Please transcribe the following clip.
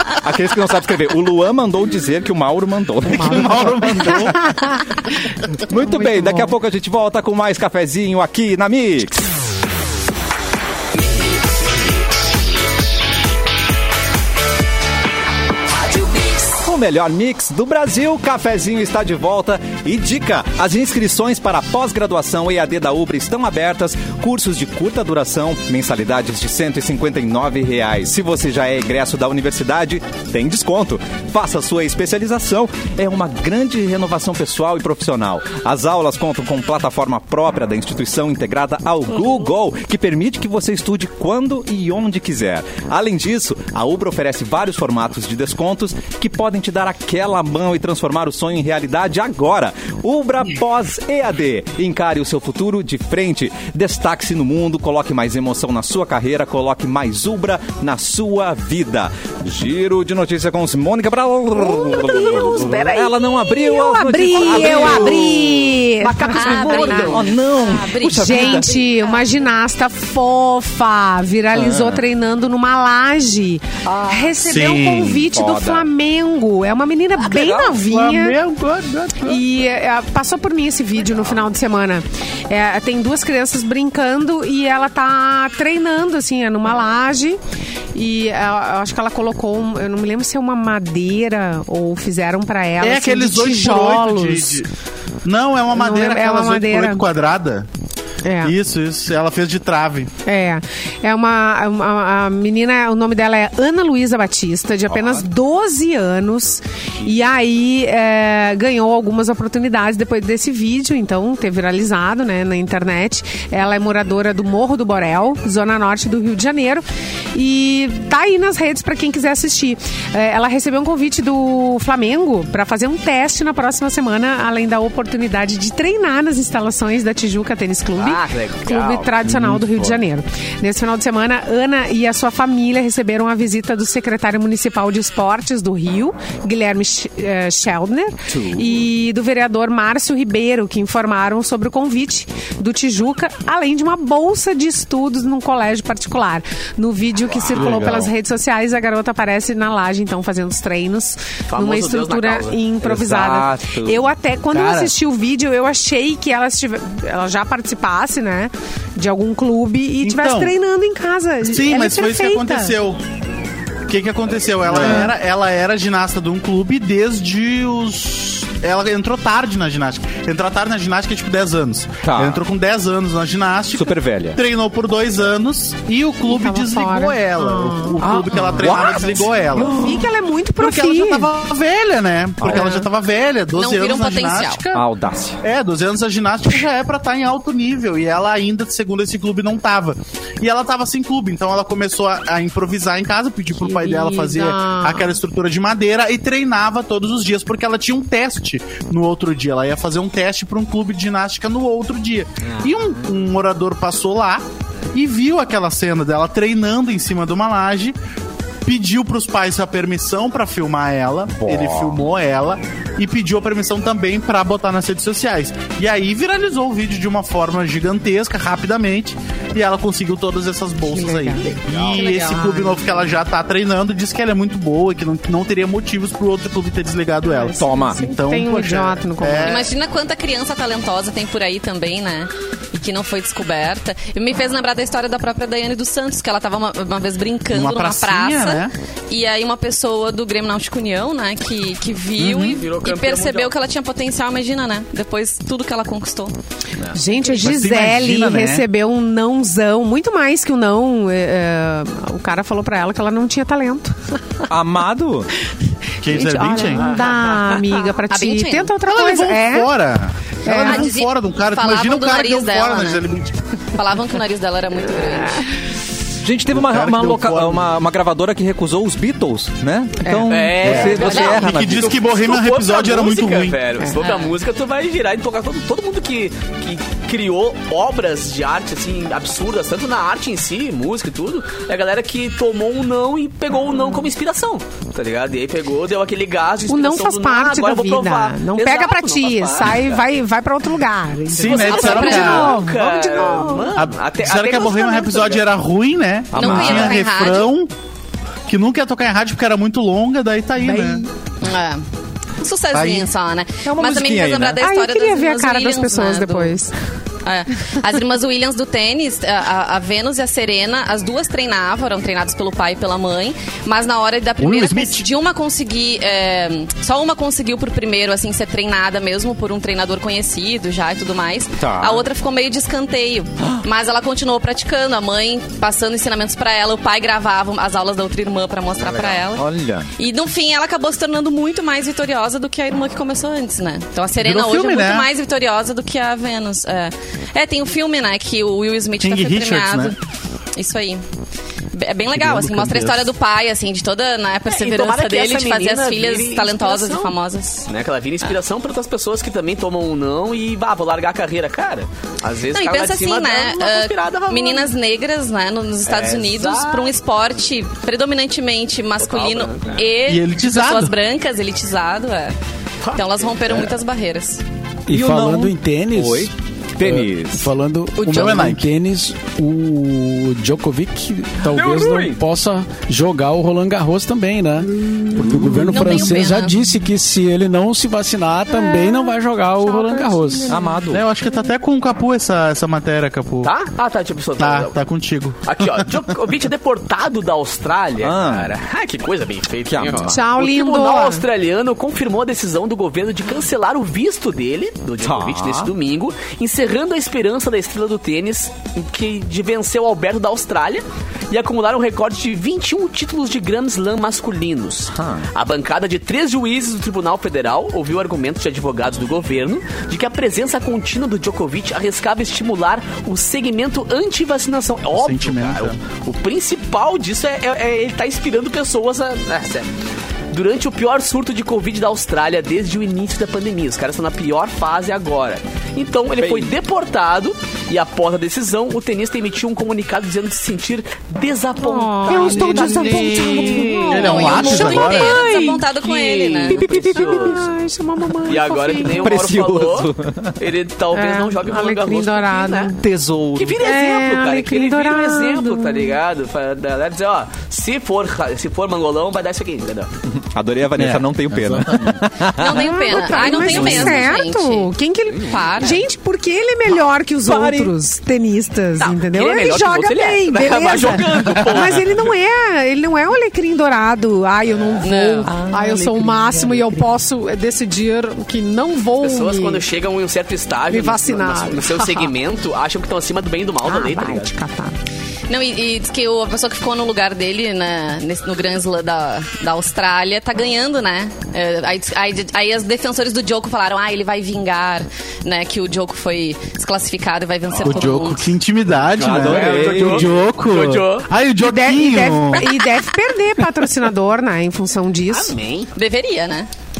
Aqueles que não sabem escrever. O Luan mandou dizer que o Mauro mandou. O Mauro tá mandou. Muito, bem, Muito daqui a bom. pouco a gente volta com mais cafezinho aqui na Mix. O melhor mix do Brasil, Cafezinho está de volta. E dica: as inscrições para a pós-graduação EAD da UBRA estão abertas, cursos de curta duração, mensalidades de R$ 159 reais. Se você já é egresso da universidade, tem desconto. Faça sua especialização, é uma grande renovação pessoal e profissional. As aulas contam com plataforma própria da instituição integrada ao Google, que permite que você estude quando e onde quiser. Além disso, a UBRA oferece vários formatos de descontos que podem te dar aquela mão e transformar o sonho em realidade agora. Ubra Pós EAD. Encare o seu futuro de frente. Destaque-se no mundo, coloque mais emoção na sua carreira, coloque mais Ubra na sua vida. Giro de notícia com Simônica Brau. Ela não abriu Eu as abri, notícias. eu abri. Macacos me Abre, mordam. Ah, abre. Oh, não. Abre. Puxa vida. Gente, uma ginasta fofa viralizou treinando numa laje. Recebeu Ah. Sim, um convite foda. do Flamengo. É uma menina bem novinha. E é, passou por mim esse vídeo no final de semana. É, tem duas crianças brincando e ela tá treinando, assim, é numa laje. E é, eu acho que ela colocou, um- eu não me lembro se é uma madeira ou fizeram pra ela. É assim, aqueles de oito tijolos. De, de... Não, é uma madeira, é- é uma aquelas 8 por madeira. 8 quadrada. É. Isso, isso. Ela fez de trave. É, é uma, uma- a menina, o nome dela é Ana Luísa Batista, de apenas 12 anos, e aí é, ganhou algumas oportunidades depois desse vídeo, então ter viralizado, né, na internet. Ela é moradora do Morro do Borel, zona norte do Rio de Janeiro, e tá aí nas redes para quem quiser assistir. É, ela recebeu um convite do Flamengo para fazer um teste na próxima semana, além da oportunidade de treinar nas instalações da Tijuca Tênis Clube, Ah, que legal. clube tradicional do Rio de Janeiro. Nesse final de semana, Ana e a sua família receberam a visita do secretário municipal de esportes do Rio, Guilherme Sch- eh, Scheldner, e do vereador Márcio Ribeiro, que informaram sobre o convite do Tijuca, além de uma bolsa de estudos num colégio particular. No vídeo Ah, que circulou legal. pelas redes sociais, a garota aparece na laje, então, fazendo os treinos Famoso numa Deus na estrutura causa. improvisada. Exato. Eu até, quando eu Cara. assisti o vídeo, eu achei que ela, estive, ela já participasse, né? De algum clube e estivesse Então. treinando em casa. Sim, Ela é mas foi isso que perfeita. aconteceu. O que, que aconteceu? Ela, É. era, ela era ginasta de um clube desde os. Ela entrou tarde na ginástica. Entrou tarde na ginástica, tipo, 10 anos. Tá. Ela entrou com 10 anos na ginástica. Super velha. Treinou por dois anos e o clube tava desligou fora. ela. O, o clube que ela treinava Ah. What? desligou ela. Vi que ela é muito Porque ela já profi. tava velha, né? Ah, Porque é. ela já tava velha, 12 Não viram anos na potencial. ginástica. A audácia. É, 12 anos a ginástica já é pra estar em alto nível. E ela ainda, segundo esse clube, não tava. E ela tava sem clube, então ela começou a, a improvisar em casa, pediu pro pai dela fazer Querida. aquela estrutura de madeira e treinava todos os dias, porque ela tinha um teste no outro dia. Ela ia fazer um teste pra um clube de ginástica no outro dia. E um, um morador passou lá e viu aquela cena dela treinando em cima de uma laje. Pediu pros pais a permissão pra filmar ela. Ele filmou ela e pediu a permissão também pra botar nas redes sociais. E aí viralizou o vídeo de uma forma gigantesca, rapidamente, e ela conseguiu todas essas bolsas aí. Que E legal. esse clube novo que ela já tá treinando diz que ela é muito boa, e que não, que não teria motivos pro outro clube ter desligado ela. Toma. Então, Tem um idiota no comando. é, Imagina quanta criança talentosa tem por aí também, né? E que não foi descoberta. E me fez lembrar da história da própria Daiane dos Santos, que ela tava uma, uma vez brincando Numa numa pracinha, praça. né? E aí uma pessoa do Grêmio Náutico União, né, que, que viu e, Virou e campeã percebeu mundial. que ela tinha potencial, imagina, né? Depois tudo que ela conquistou. Gente, a tu Gisele imagina, né? recebeu um nãozão, muito mais que um não. é, é, o cara falou pra ela que ela não tinha talento. Amado? quem Gente, é olha, 20, hein? Ah. não dá, amiga, Tá pra A ti. Bintin? Tenta outra Ela coisa. levou um É. fora. Ah, Ela levou um dizia- fora de um cara. Tu falavam Imagina o do cara que deu nariz fora dela, na né? Gisele Bündchen. Falavam que o nariz dela era muito grande. A gente teve O uma, cara que uma, deu loca- fome. uma- uma gravadora que recusou os Beatles, né? Então, É. você, você Não, erra E na que vida. diz que Se tu Bohemian for Rhapsody pra era muito música, ruim. Velho, se for É. pra música, tu vai girar e tocar todo, todo mundo que, que criou obras de arte, assim, absurdas, tanto na arte em si, música e tudo, é a galera que tomou um não e pegou o não como inspiração, tá ligado? E aí pegou, deu aquele gás de O não inspiração faz do nada, parte agora da eu vou vida. provar. Não Exato, pega pra não ti, faz parte, sai, cara. vai, vai pra outro lugar. Sim, né? Você vai Disseram que pra a- novo, vamos de Cara, novo. mano, até- disseram até que a Bohemian relacionamento, Rhapsody tá ligado? era ruim, né? Não ia tinha tocar em refrão, que nunca ia tocar em rádio porque era muito longa, daí tá aí, né? É. Um sucessinho Aí- só, né? É uma Mas também me musiquinha fez aí, lembrar né? da Aí Ah, eu história queria das ver a irmãs cara Williams, das pessoas né? Do- depois. É. As irmãs Williams do tênis, a- a, a Vênus e a Serena, as duas treinavam, eram treinadas pelo pai e pela mãe, mas na hora da primeira, Smith. de uma conseguir, é, só uma conseguiu por primeiro, assim, ser treinada mesmo por um treinador conhecido já e tudo mais. Tá. A outra ficou meio de escanteio, mas ela continuou praticando, a mãe passando ensinamentos pra ela, o pai gravava as aulas da outra irmã pra mostrar pra ela. Ah, Olha. E no fim ela acabou se tornando muito mais vitoriosa do que a irmã que começou antes, né? Então a Serena Virou hoje filme, é muito né? mais vitoriosa do que a Venus. É, É, tem o filme, né, que o Will Smith King tá foi Richards, premiado. né? Isso aí. Be- É bem legal, assim, mostra a história do pai, assim, de toda né, a É, tomara perseverança que dele essa de fazer menina as filhas vire talentosas e inspiração. famosas. Né, que ela vira inspiração pra outras pessoas que também tomam um não e, bah, vou largar a carreira. Cara, às vezes Não, e o cara lá pensa de cima assim, né? dá uma ah, é conspirada, vai, meninas negras, né, no- nos Estados É, Unidos, exato. pra um esporte predominantemente masculino branco, né? e, E elitizado. pessoas brancas, elitizado, é. Então elas É. romperam muitas barreiras. E, E o falando não- em tênis. Oi? Tênis. eh, É. Falando O o Djokovic. meu em tênis, o Djokovic talvez Deu não ruim. possa jogar o Roland Garros também, né? Porque o governo Não tenho francês já pena. disse que se ele não se vacinar, também não vai jogar o Roland Garros. Amado. É, eu acho que tá até com o Capu essa, essa matéria, Capu. Tá? Ah, tá, tipo, só Tá, tá contigo. Aqui, ó. Djokovic é deportado da Austrália, Ah. cara. Ah, que coisa bem feita. Que hein, amor. ó. Tchau, o lindo. tribunal australiano confirmou a decisão do governo de cancelar o visto dele, do Djokovic, Tá. nesse domingo, encerrando a esperança da estrela do tênis que, de vencer o Alberto da Austrália e acumular um recorde de 21 títulos de Grand Slam masculinos. Ah. A bancada de três juízes do Tribunal Federal ouviu argumentos de advogados do governo de que a presença contínua do Djokovic arriscava estimular o segmento anti-vacinação. É óbvio, sentimento, cara, é. o- o principal disso é, é- é ele tá inspirando pessoas a. É, sério. Durante o pior surto de Covid da Austrália desde o início da pandemia. Os caras estão na pior fase agora. Então, ele foi deportado e, após a decisão, o tenista emitiu um comunicado dizendo que se sentir desapontado. tá Eu estou Ele é um Não, e o lápis mundo agora? inteiro desapontado com ele, né? Que precioso. Ai, chama a mamãe. E agora que nem o Mauro Precioso. falou, ele talvez É, não jogue o Roland alecrim Garros. porque, dourado. né? Tesouro. Que vira É, exemplo, cara. Que alecrim ele vira um dourado. exemplo, tá ligado? Pra galera dizer, ó, se for, ra- se for mangolão, vai dar isso aqui, entendeu? Adorei a Vanessa, É, não tenho pena. Não tenho pena. Ai, não tá tenho mesmo, certo. gente. Quem que ele... Para. Gente, por que ele é melhor que os outros tenistas, Tá, entendeu? ele é Ele, melhor que joga você, ele é. bem, Vai acabar beleza. jogando, pô. Mas ele não é, ele não é um alecrim dourado. Ai, eu não vou. Não. Ai, eu sou o máximo e eu posso eh, decidir que não vou Pessoas me- quando chegam em um certo estágio me no- vacinar. No, no seu segmento, acham que estão acima do bem e do mal Ah, da lei, tá vai ligado? te catar. Não, e, e diz que o- a pessoa que ficou no lugar dele, né, nesse- no Grand Slam da, da Austrália, tá ganhando, né? É, aí, diz- aí, aí os defensores do Djoko falaram, ah, ele vai vingar, né? Que o Djoko foi desclassificado e vai Tá vencer O todo Joko, mundo. que intimidade, né? Adorei. O Joko. Jojo. Ai, o E deve, e, Joquinho. deve, e deve perder patrocinador, né? Em função disso. Amém. Deveria, né?